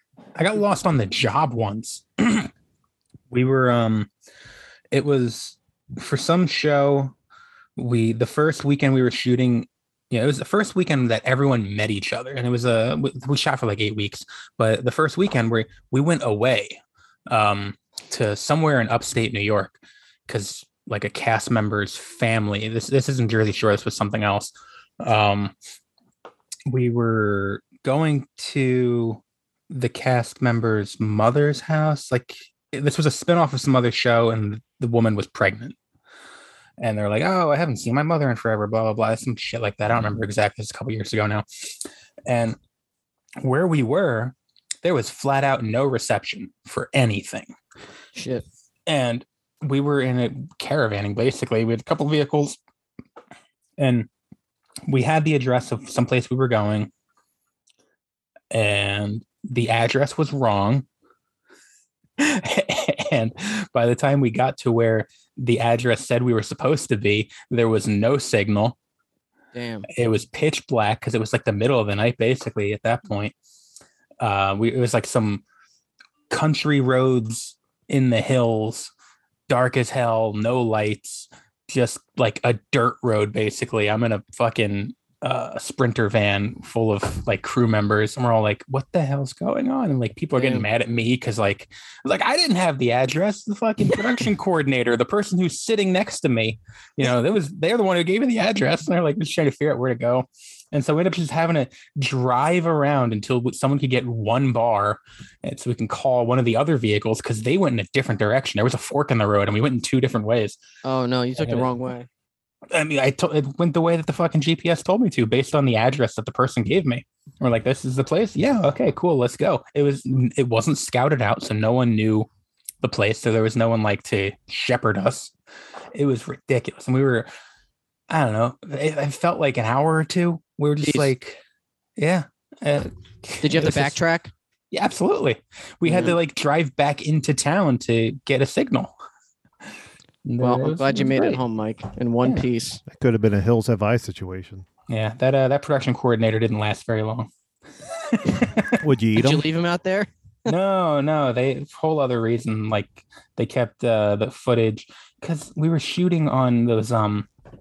I got lost on the job once. we were um it was for some show we the first weekend we were shooting yeah, it was the first weekend that everyone met each other, and it was a we, we shot for like eight weeks. But the first weekend we we went away um, to somewhere in upstate New York because like a cast member's family. This this isn't Jersey Shore. This was something else. Um, we were going to the cast member's mother's house. Like this was a spinoff of some other show, and the woman was pregnant. And they're like, "Oh, I haven't seen my mother in forever." Blah blah blah, some shit like that. I don't remember exactly. It's a couple years ago now. And where we were, there was flat out no reception for anything Shit. and we were in a caravanning basically we had a couple vehicles and we had the address of someplace we were going and the address was wrong and by the time we got to where the address said we were supposed to be there was no signal Damn. it was pitch black because it was like the middle of the night basically at that point uh we it was like some country roads in the hills dark as hell no lights just like a dirt road basically i'm in a fucking uh sprinter van full of like crew members and we're all like what the hell's going on and like people are getting Damn. mad at me because like like i didn't have the address the fucking production coordinator the person who's sitting next to me you know, that was they're the one who gave me the address, and they're like just trying to figure out where to go. And so we ended up just having to drive around until w- someone could get one bar, and so we can call one of the other vehicles because they went in a different direction. There was a fork in the road, and we went in two different ways. Oh no, you took the Yeah. wrong way. I mean, I to- it went the way that the fucking GPS told me to, based on the address that the person gave me. We're like, this is the place. Yeah, okay, cool, let's go. It was it wasn't scouted out, so no one knew the place, so there was no one like to shepherd us. It was ridiculous, and we were, I don't know, it, it felt like an hour or two. We were just Jeez. like, yeah. Uh, Did you have it to was just- backtrack? Mm-hmm. yeah, absolutely. We had to like drive back into town to get a signal. Well, I'm It was- glad you was made great. it home, Mike, in one Yeah. piece. That could have been a Hills Have Eyes situation. Yeah, that uh, that production coordinator didn't last very long. Would you eat Did you them? leave him out there? no, no, they whole other reason. Like they kept uh, the footage because we were shooting on those um